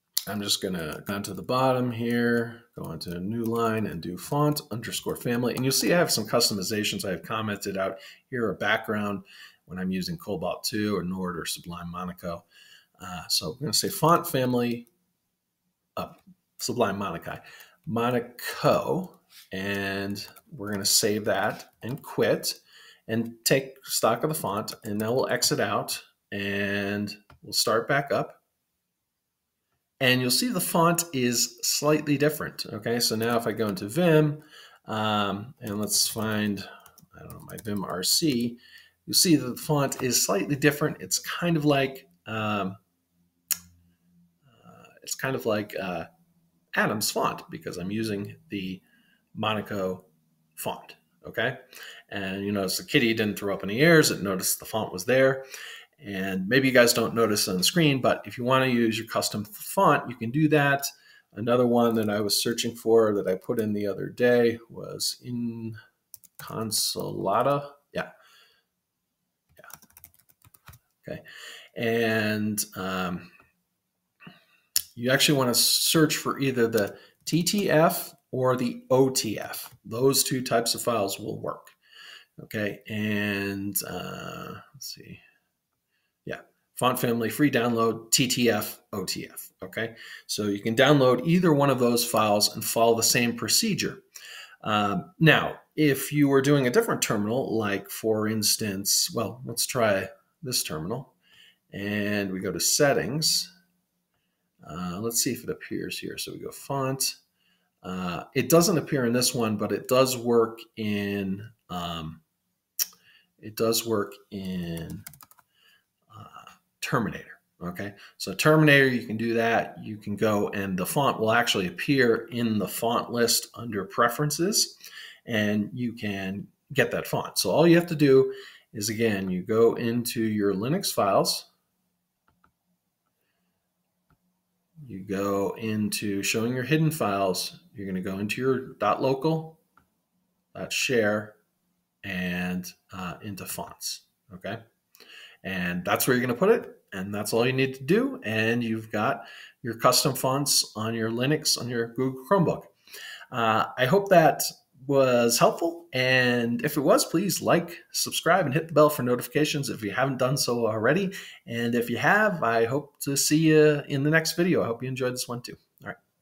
I'm just going to go to the bottom here, go into a new line and do font underscore family. And you'll see I have some customizations I have commented out here, a background when I'm using Cobalt 2 or Nord or Sublime Monaco. Uh, so we're going to say font family up, Sublime Monaco, Monaco, and we're going to save that and quit and take stock of the font and now we'll exit out and we'll start back up. And you'll see the font is slightly different okay? So now if I go into Vim um, and let's find I don't know my Vim RC you'll see that the font is slightly different. It's kind of like um, uh, it's kind of like uh, Atom's font because I'm using the Monaco font okay? And you notice the kitty didn't throw up any ears. It noticed the font was there. And maybe you guys don't notice on the screen, but if you want to use your custom font, you can do that. Another one that I was searching for that I put in the other day was in Consolata. Yeah. Yeah. Okay. And um, you actually want to search for either the TTF or the OTF. Those two types of files will work. Okay, and uh, let's see. Yeah, font family, free download, TTF, OTF. Okay, so you can download either one of those files and follow the same procedure. Um, now, if you were doing a different terminal, like for instance, well, let's try this terminal. and we go to settings. Uh, let's see if it appears here. So we go font. Uh, it doesn't appear in this one, but it does work in um, it does work in uh, Terminator. Okay, so Terminator, you can do that. You can go and the font will actually appear in the font list under preferences, and you can get that font. So all you have to do is again, you go into your Linux files, you go into showing your hidden files, you're going to go into your dot .local, dot .share, and uh, into fonts. Okay, and that's where you're going to put it and that's all you need to do. And you've got your custom fonts on your Linux on your Google Chromebook. Uh, I hope that was helpful. And if it was, please like, subscribe, and hit the bell for notifications if you haven't done so already. And if you have, I hope to see you in the next video. I hope you enjoyed this one too.